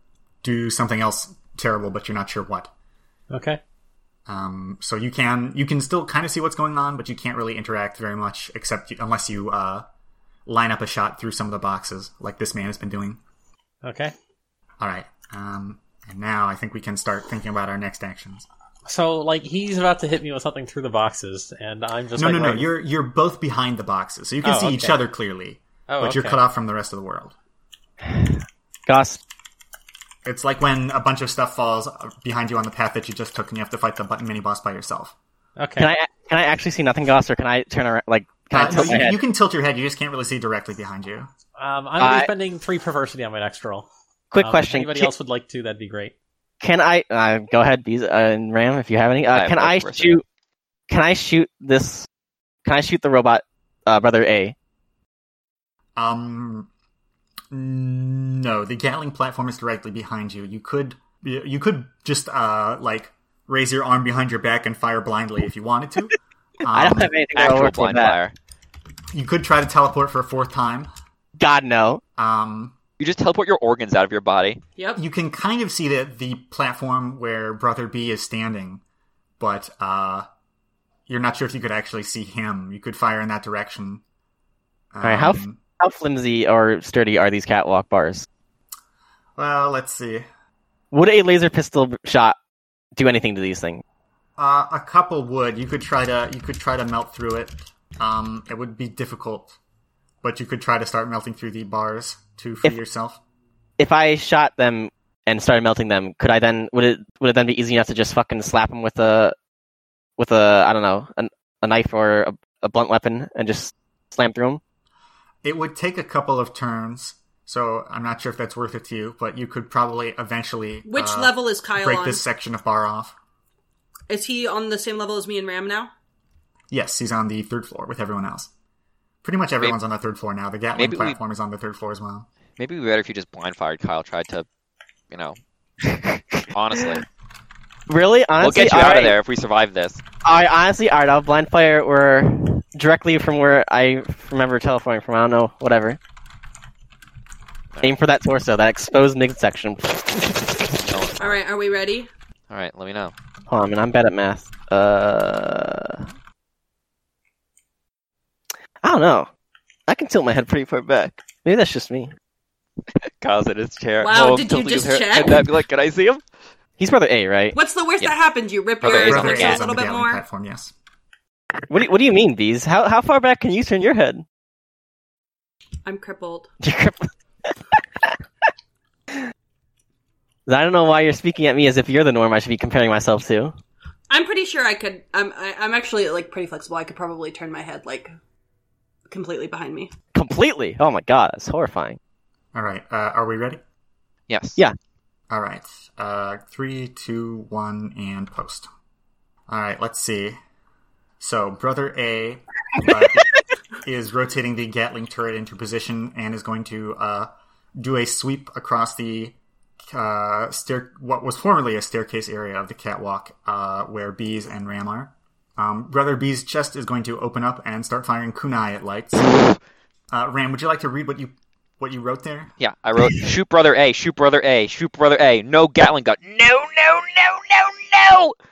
do something else terrible, but you're not sure what. Okay. Um, so you can you can still kind of see what's going on, but you can't really interact very much, except you, unless you uh, line up a shot through some of the boxes, like this man has been doing. Okay. All right, um, and now I think we can start thinking about our next actions. So like he's about to hit me with something through the boxes, and I'm just no, like, no, no. right- You're you're both behind the boxes, so you can Oh, see each okay. other clearly, Oh, but you're okay. cut off from the rest of the world. Goss, It's like when a bunch of stuff falls uh, behind you on the path that you just took, and you have to fight the bu- mini boss by yourself. Okay. can I can I actually see nothing, Goss, or can I turn around? Like, can Uh, I no, tilt my you, head? you can tilt your head; you just can't really see directly behind you. Um, I'm gonna be I- spending three perversity on my next roll. Quick Um, question: If anybody Ki- else would like to? That'd be great. Can I uh, go ahead, Beez, uh, and Ram, if you have any? I Uh, have can no I person. shoot? Can I shoot this? Can I shoot the robot, uh, brother A? Um, no, the Gatling platform is directly behind you. You could you you could just uh like raise your arm behind your back and fire blindly if you wanted to. Um, I don't have anything that'll Actual work for blind that. fire. you could try to teleport for a fourth time. God no. Um, You just teleport your organs out of your body. Yep. you can kind of see that the platform where Brother B is standing, but uh, you're not sure if you could actually see him. You could fire in that direction. Um, right, how f- How flimsy or sturdy are these catwalk bars? well, let's see. Would a laser pistol b- shot do anything to these things? Uh, a couple would. You could try to you could try to melt through it. Um, it would be difficult, but you could try to start melting through the bars to free If- yourself. If I shot them, and started melting them, could I then would it would it then be easy enough to just fucking slap him with a with a I don't know an, a knife or a, a blunt weapon and just slam through him? It would take a couple of turns, so I'm not sure if that's worth it to you, but you could probably eventually Which uh, level is Kyle break on? this section of bar off. Is he on the same level as me and Ram now? Yes, he's on the third floor with everyone else. Pretty much everyone's on the third floor now. The Gatling maybe we- platform is on the third floor as well. Maybe it'd be better if you just blind fired Kyle. Tried to, you know. honestly, Really? Honestly, we'll get you All out right. of there if we survive this. I honestly, all right, I'll blind fire or directly from where I remember telephoning from. I don't know, whatever. Aim for that torso, that exposed mid section. No. All right, are we ready? All right, let me know. Hold on, man, I'm bad at math. Uh, I don't know. I can tilt my head pretty far back. Maybe that's just me. Kyle's in his chair. Oh, Wow, I'm did you tilting his just hair. check? And that'd be like, can I see him? He's brother A, right? What's the worst Yeah. that happened? You rip Brother your is on the muscles gas. a little bit Gatling more. platform, yes. What do you, what do you mean, bees? How how far back can you turn your head? I'm crippled. I don't know why you're speaking at me as if you're the norm. I should be comparing myself to. I'm pretty sure I could. I'm. I, I'm actually like pretty flexible. I could probably turn my head like completely behind me. Completely. Oh my god, that's horrifying. All right, uh, are we ready? Yes. Yeah. All right, uh, three, two, one, and post. All right, let's see. So, Brother A uh, is rotating the Gatling turret into position and is going to uh, do a sweep across the uh, stair, what was formerly a staircase area of the catwalk uh, where Bees and Ram are. Um, Brother B's chest is going to open up and start firing kunai at lights. Uh, Ram, would you like to read what you what you wrote there? Yeah, I wrote shoot brother A, shoot brother A, shoot brother A. No Gatling gun. No, no, no, no, no.